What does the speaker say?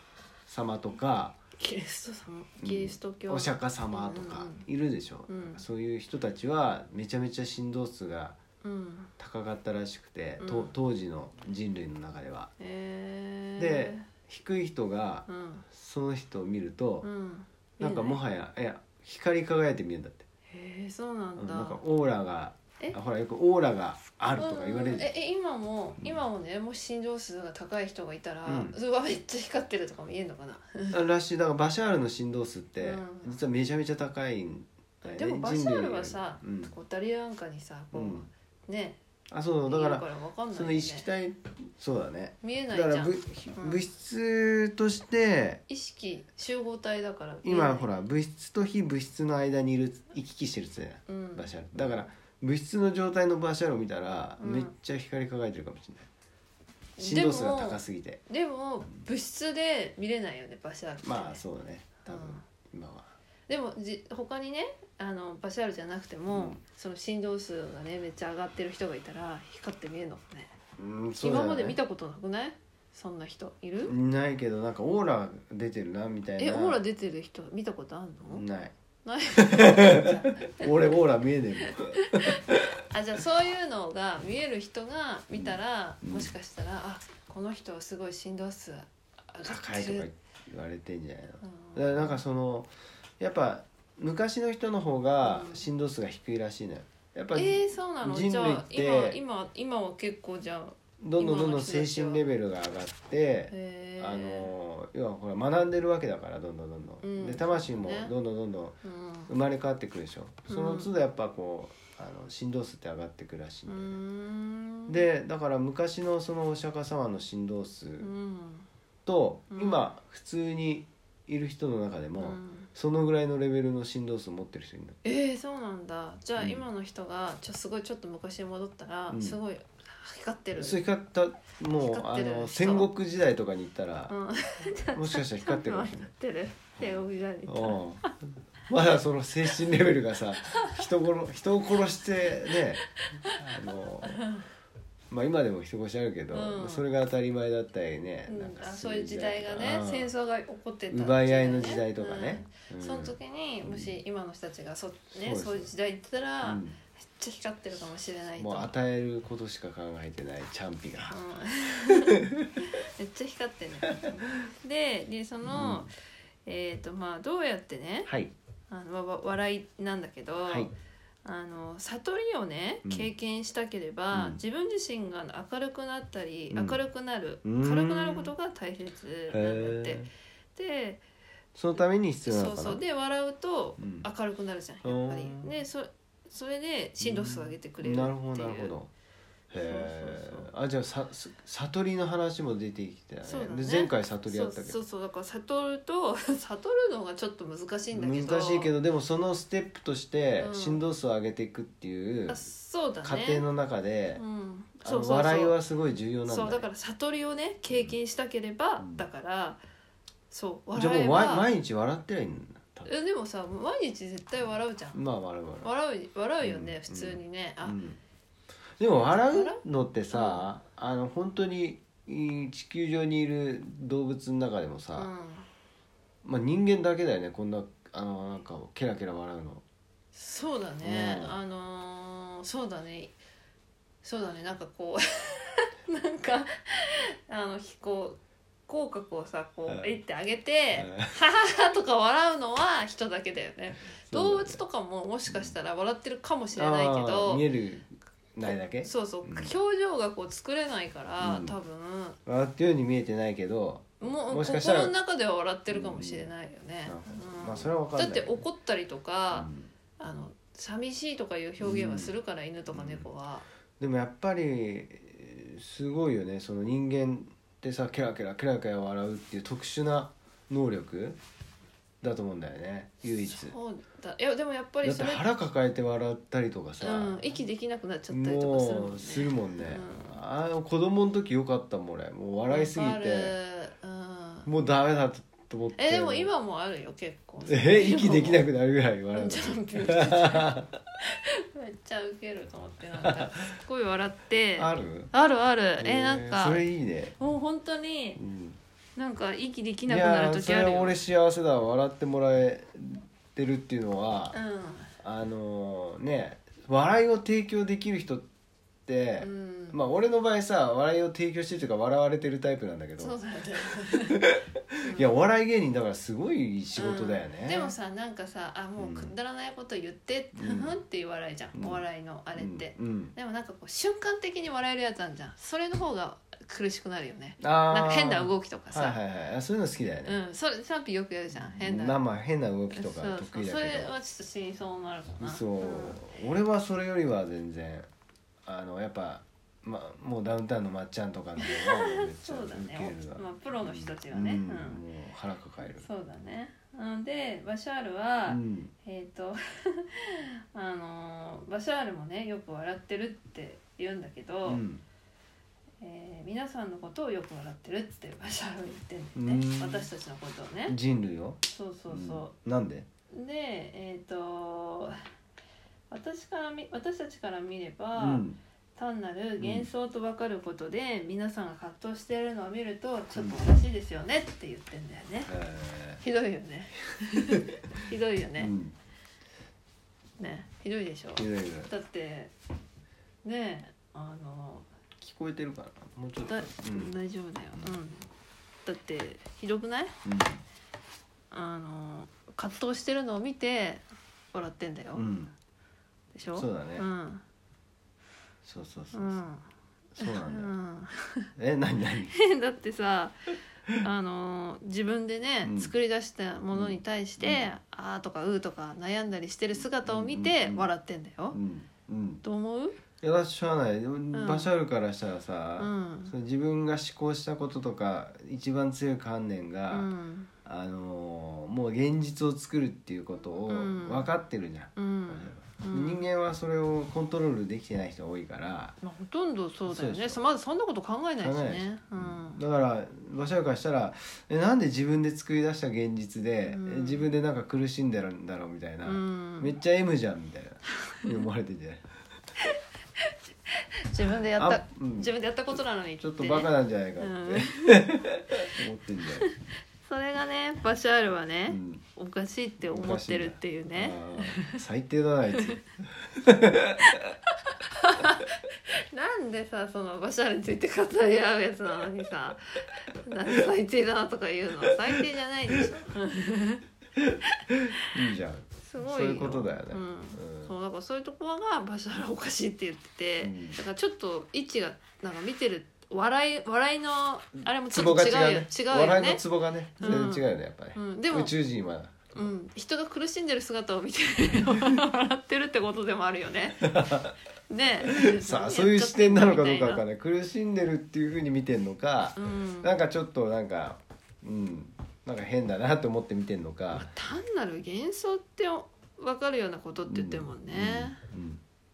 様とか、キリスト様うんキリスト教、お釈迦様とかうんうんいるでしょ、うんなんかそういう人たちはめちゃめちゃ振動数がうん高かったらしくて、とうん当時の人類の中では。えー、で低い人がうんその人を見るとう、んなんかもはやいや光り輝いて見えるんだって。へえそうなんだなんかオーラがえあほらよくオーラがあるとか言われうるんじゃんええ今もうん今もねもし心情数が高い人がいたら、うんうわめっちゃ光ってるとか見えるのかな、あらしいだからバシャールの振動数ってうん実はめちゃめちゃ高いんだよでねもバシャールはさ、人類よりこうダリアンカにさこうう、ん、うん、ねあそうだか見えらるから分かんないそよのね意識体そうだね見えなだいじゃからん物,、物質として意識集合体だから今ほら、ら物質と非物質の間にいる行き来してるっつうねうん、バシャールだから物質の状態のバシャールを見たらうんめっちゃ光り輝いてるかもしれない、でも振動数が高すぎてでも物質で見れないよねバシャールってね、まあそうだね多分今は。でもじ他にねあのバシャールじゃなくても、うんその振動数がねめっちゃ上がってる人がいたら光って見えるのかねうんそうだよ今ねまで見たことなくないそんな人いる、ないけどなんかオーラ出てるなみたいなえオーラ出てる人見たことあんの、ないないじゃ俺オーラ見えねああじゃあそういうのが見える人が見たら、うんもしかしたらあこの人はすごい振動数上がえもんっ高いてとかる言われてんじゃないのだうからなんかそのやっぱ昔の人の方がうん振動数が低いらしいのよやっぱえりー、そうなの人類じゃあって今今今は結構じゃあどんどんどん今どのん人た精ちは神レベルが上がってへえあの要はほら学んでるわけだからどんどんどんどん、うんで魂もねどんどんどんどんうん生まれ変わってくるでしょその都度やっぱこうあの振動数って上がってくらしいんうだーよねん、でだから昔のそのお釈迦様の振動数うんと、うん今普通にいる人の中でうも、ん、そのぐらいのレベルの振動数を持ってる人いるんだえー、そうなんだじゃあうん今の人がちょすごいちょっと昔に戻ったら、うんすごい光ってるそう光ったもうあ光ってるの人戦国時代とかに行ったらう、ん、もしかしたら光ってるかもしれない 光ってる手を裏にうんまだその精神レベルがさ人殺人を殺してねあのまあ今でも人殺しあるけど、うんそれが当たり前だったりね、うんなんかあすそうるいう時代がねうん戦争が起こってた奪い合いの時代とかね、ううんんその時にもし今の人たちがそ,、そうでね、すそういう時代行ったら、うめっんちゃ光ってるかもしれないともう与えることしか考えてないチャンピが、うん めっちゃ光ってねででその、うんえっ、とまあどうやってねはいあのわわ笑いなんだけど、はいあの悟りをねうん経験したければ、うん自分自身が明るくなったり、うん明るくなるうん軽くなることが大切なんだっへてー。でそのために必要なのそかうなそうで笑うとうん明るくなるじゃんやっぱうんり。でそそれで振動数を上げてくれるっていう。なるほどなるほどそうそうへえあじゃあさす悟りの話も出てきて、ねそうだねで前回悟りあったけそどうそうそうだから悟ると 悟るのがちょっと難しいんだけど難しいけどでもそのステップとしてうん振動数を上げていくっていうあそうだね過程の中で、うん、あそうそのうそう笑いはすごい重要なんだ,、そうね、だから悟りをね経験したければ、うんだからそうじゃあ笑もえうばわ毎日笑ってりゃいいんだ多分えでもさ毎日絶対笑うじゃんまあ笑う笑う笑う笑うよね、うん普通にね、あうんでも笑うのってさ、あの本当にい地球上にいる動物の中でもさ、うんまあ、人間だけだよねこんなあのなんかケラケラ笑うのそうだね、うんあのーそうだねそうだねなんかこう なんかあのひこう口角をさこうんうえって上げてうん「ははは」とか笑うのは人だけだよねそうだね動物とかももしかしたら笑ってるかもしれないけあーど見えるないだけそうそう、うん表情がこう作れないから、うん多分笑ってるように見えてないけどもうもしかしたら心の中では笑ってるかもしれないよねなるほ。どうんまあそれはわかんないだって怒ったりとか、うんあの寂しいとかいう表現はするから、犬とか猫は。でもやっぱりえーすごいよねその人間ってさケラケラケラケラ笑うっていう特殊な能力だと思うんだよね唯一そうだいやでもやっぱだりってそれ、腹抱えて笑ったりとかさ、うん、息できなくなっちゃったりとかするもんもうね。するもんね、うあの子供の時よかったもん俺もう笑いすぎわかてるうん、もうダメだと思ってえでも今もあるよ結構。え息できなくなるぐらい笑うのちょっと待って めっちゃウケると思ってなんかすごい笑ってあるあるあるへえなんかそれいいね、もう本当にうん、なんか息できいなくなやるーそ時れあるはよ俺幸せだ笑ってもらえてるっていうのは、あのーね笑いを提供できる人って、うん、うん、まあ俺の場合さ笑いを提供してるというか笑われてるタイプなんだけどそうだよねいやお笑い芸人だからすごい仕事だよね、うんでもさなんかさあもううんくだらないこと言ってうふんふんっていう笑いじゃん、うんお笑いのああれって、うんうんでもなんかこう瞬間的に笑えるやつあるじゃんそれの方が苦しくなるよねあーなんか変な動きとかさ、はいはいはいあそういうの好きだよね、うんそれ賛否よくやるじゃん変な生変な動きとそかうそ得う意だそけれどはちょっと死にそうになるかな嘘、うん俺はそれよりは全然あのやっぱ、ま、もうダウンタウンのまっちゃんとかの方がめっ ちそゃう受だけねる、わまあ、プロの人たちはね、ううんんもう腹抱えるそうだねうんでバシャールは、うんえー、と あのーバシャールもねよく笑ってるって言うんだけど、うんえー皆さんのことをよく笑ってるってバシャールは言ってんだよねうん私たちのことをね人類をそうそうそうんなんでう、でえっ、と私からみ私たちから見れうば、ん単なる幻想と分かることで、皆さんが葛藤しているのを見るとちょっとおかしいですよねって言ってんだよね、えひどいよねひどいよーうね、んねひどいでしょいろいろだってねえあの聞こえてるかなもうちょっとだ、うん大丈夫だよ、うん、だってひどくないあの葛藤してるのを見て笑ってんだよ、うんうんでしょそうだねうんそうそうそううそうんそうなんだよんえ何何 だってさあの自分でね、うん作り出したものに対して「あー」とか「うー」とか悩んだりしてる姿を見うんうんてうん笑ってんだよ、うんうんと思ういやだってしょうがない、んバシャールからしたらうさ、んその自分が思考したこととか一番強い観念うが、んあのーもう現実を作るっていうことをうん分かってるじゃん、うんうん人間はそれをコントロールできてない人が多いから、まあほとんどそうだよそうねでしょまずそんなこと考えないし考えないでしねうんだからバシャールからしたらえなんで自分で作り出した現実で、うんえ自分でなんか苦しんでるんだろうみたいな、うんめっちゃ M じゃんみたいな 思われ てて自分でやったあうん自分でやったことなのにちょってとねバカなんじゃないかって、 うん思ってんだよ、それがねバシャールはうねんおかしいって思ってるっていうねあー最低だなあいつなんでさそのバシャールについて語り合うやつなのに さなんで最低だなとか言うの最低じゃないでしょいいじゃん すごいよそういうことだよねうんうんそうだからそういうところがバシャールおかしいって言ってて、うんだからちょっと位置がなんか見てる笑い笑いのあれもちツょボっとが違違うよう違うねよ笑いのね、ツボがね全然違うよねやっぱり、うん、でも宇宙人はうん、人が苦しんでる姿を見て笑ってるってことでもあるよ ね。ねえさあそういう視点なのかどうかわかんい。ない苦しんでるっていうふうに見てんのかう、ん、なんかちょっとなんかうんなんか変だなって思って見てんのか単なる幻想って分かるようなことって言ってるもんね。